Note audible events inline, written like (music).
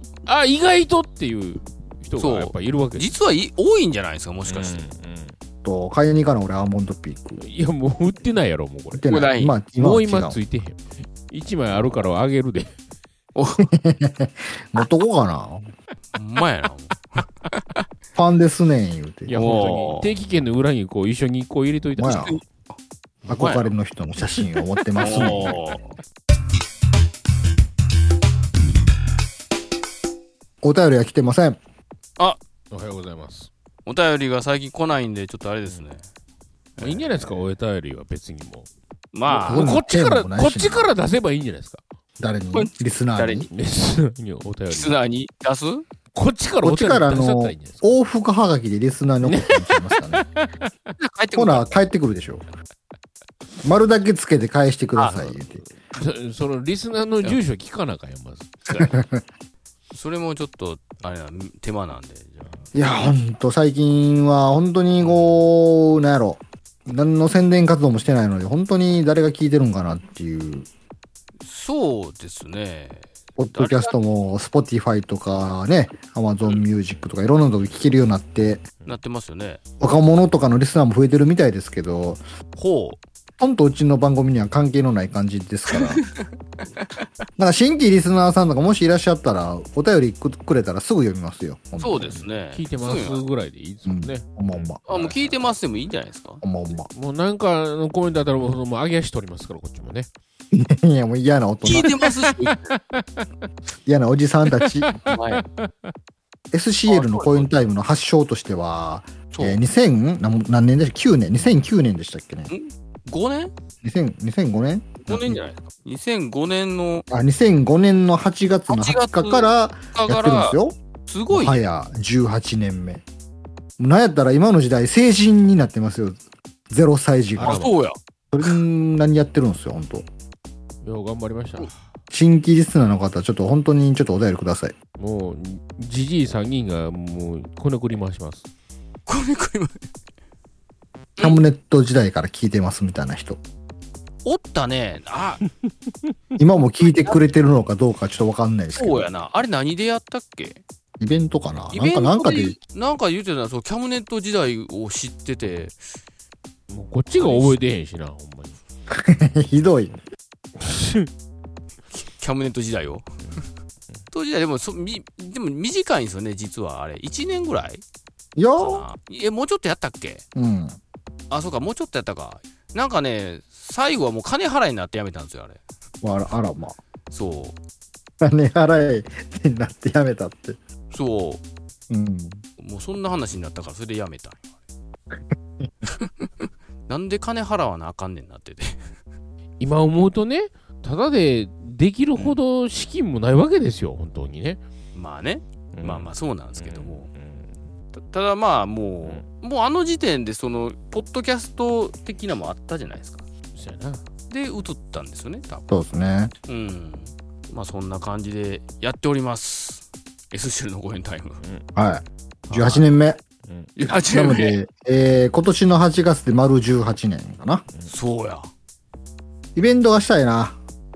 あ意外とっていう人そうがやっぱいるわけです実はい多いんじゃないですか、ももしかして。と買いに行かな俺アーモンドピーク。いやもう売ってないやろもうこ売っれてない。も今、今もはう違う。今ついてへん1枚あるからあげるで持っとこうかな。ほんまやな。ファンですねん言うてい。やおー本当に定期券の裏にこう一緒にこう入れといたまらや、憧れの人の写真を持ってますねん。おーお便りは来てません。おはようございますお便りが最近来ないんで、ちょっとあれですね。いいんじゃないですかお便りは別にもまうどあん、なこっちからテーマこもっないしちから出せばいいんじゃないですか誰にこれリスナー誰ににリ (laughs) スナーにお便リスりナーに出すこっちからこおっち便からあり出せたのらいいんじゃないです、か往復はがきでリスナーに送ってもらえますかね。帰ってほこない。ら、帰ってくるでしょ。丸だけつけて返してください、言うて。そそのリスナーの住所聞かなあかんやんまずそれもちょっと、あれな、手間なんで。じゃあいや、ほんと、最近は、本当にこう、なんやろ。何の宣伝活動もしてないので、本当に誰が聞いてるんかなっていう、そうですね。ポッドキャストも、Spotify とかね、Amazon Music とかいろんなとこ聞けるようになって、なってますよね。若者とかのリスナーも増えてるみたいですけど、ほう。ほんとうちの番組には関係のない感じで (laughs) すから。だから新規リスナーさんとかもしいらっしゃったら、お便りくくれたらすぐ読みますよ。ほんとそうですね。聞いてますぐにぐらいでいいですもんね、ほんまほんま。あ、もう聞いてますでもいいんじゃないですかほんまほんま。もうなんかあのコメントあったらもうそのもう上げ足取りますからこっちもねいや、もう (laughs) 嫌な大聞い人。てますし、嫌なおじさんたち。はい SCL のコインタイムの発祥としては、そうえー、2000何何年でした ?9 年 ?2009 年でしたっけね5年2000 2005年 ?5 年じゃないですか。2005年のあ、2005年の8月の20日からやだかってるんでらす、よ。すごい、はや18年目。なんやったら今の時代成人になってますよ。0歳児ああ、が。そうや。それ何やってるんですよ、本当よう頑張りました新規リスナーの方、ちょっと本当にちょっとお便りください。もうじじい3人がもうこねくり回しますこれ、これ、タムネット時代から聞いてますみたい (laughs) な人。おったね。あ、今も聞いてくれてるのかどうかちょっとわかんないですけそうどや。な。あれ何でやったっけイベントかなイなんベか、ンなんトかでで、、なんか言うてたそう、キャムネット時代を知ってて、もうこっちが覚えてへんしなほんまに (laughs) ひどい。 (laughs) キャムネット時代 (laughs) を。当時代でもそみでも短いんですよね、実はあれ。1年ぐらいいやかなえ、もうちょっとやったっけうん。あ、そうか、もうちょっとやったか。なんかね、最後はもう金払いになってやめたんですよ、あれ。あら、あらまあ。そう。金払えになってやめたって。そうん。う。もうそんな話になったから、それでやめたんよ。なんで金払わなあかんねんなってて。今思うとねただでできるほど資金もないわけですよ本当にね、まあね、まあまああそうなんですけども。たただまあもう、もうあの時点でその、ポッドキャスト的なもんあったじゃないですか。そうやなで、映ったんですよね、多分。そうですね。うん。まあそんな感じでやっております。S シルのご縁タイム。はい。18年目。なの (laughs) で、えー、今年の8月で丸18年かな。 (laughs) そうや。イベントがしたいな。